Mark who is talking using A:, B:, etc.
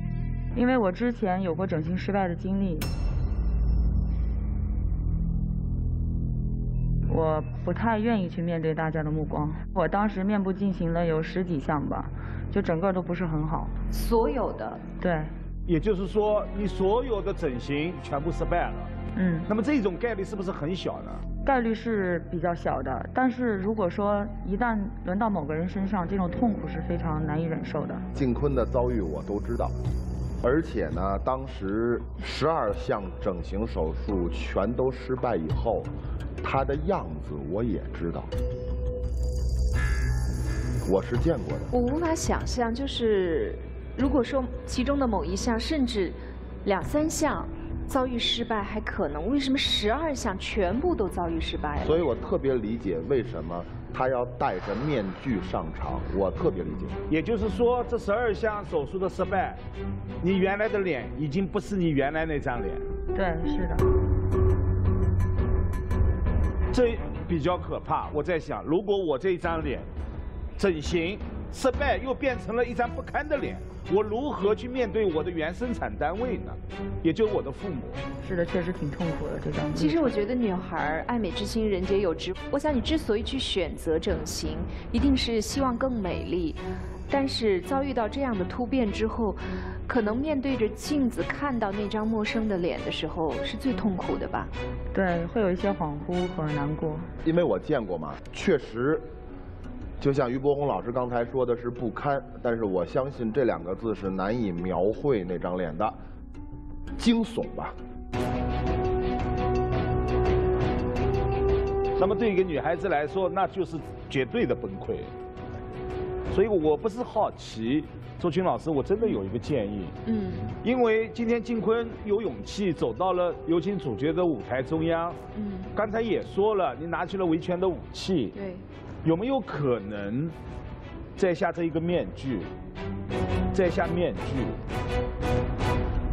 A: 因为我之前有过整形失败的经历，我不太愿意去面对大家的目光。我当时面部进行了有十几项吧，就整个都不是很好。
B: 所有的
A: 对，
C: 也就是说，你所有的整形全部失败了。
A: 嗯，
C: 那么这种概率是不是很小呢？
A: 概率是比较小的，但是如果说一旦轮到某个人身上，这种痛苦是非常难以忍受的。
D: 靖坤的遭遇我都知道，而且呢，当时十二项整形手术全都失败以后，他的样子我也知道，我是见过的。
B: 我无法想象，就是如果说其中的某一项，甚至两三项遭遇失败还可能，为什么十二项全部都遭遇失败了？
D: 所以我特别理解为什么他要戴着面具上场，我特别理解。
C: 也就是说，这十二项手术的失败，你原来的脸已经不是你原来那张脸，
A: 对，是的。
C: 这比较可怕。我在想，如果我这一张脸整形失败，又变成了一张不堪的脸，我如何去面对我的原生产单位呢？也就是我的父母。
A: 是的，确实挺痛苦的这张。
B: 其实我觉得女孩爱美之心，人皆有之。我想你之所以去选择整形，一定是希望更美丽。但是遭遇到这样的突变之后，可能面对着镜子看到那张陌生的脸的时候，是最痛苦的吧？
A: 对，会有一些恍惚和难过。
D: 因为我见过嘛，确实，就像于伯宏老师刚才说的是不堪，但是我相信这两个字是难以描绘那张脸的，惊悚吧。
C: 那么对一个女孩子来说，那就是绝对的崩溃。所以我不是好奇，周群老师，我真的有一个建议。
B: 嗯
C: 因为今天金坤有勇气走到了有请主角的舞台中央，
B: 嗯，
C: 刚才也说了，你拿起了维权的武器，
B: 对，
C: 有没有可能摘下这一个面具，摘下面具？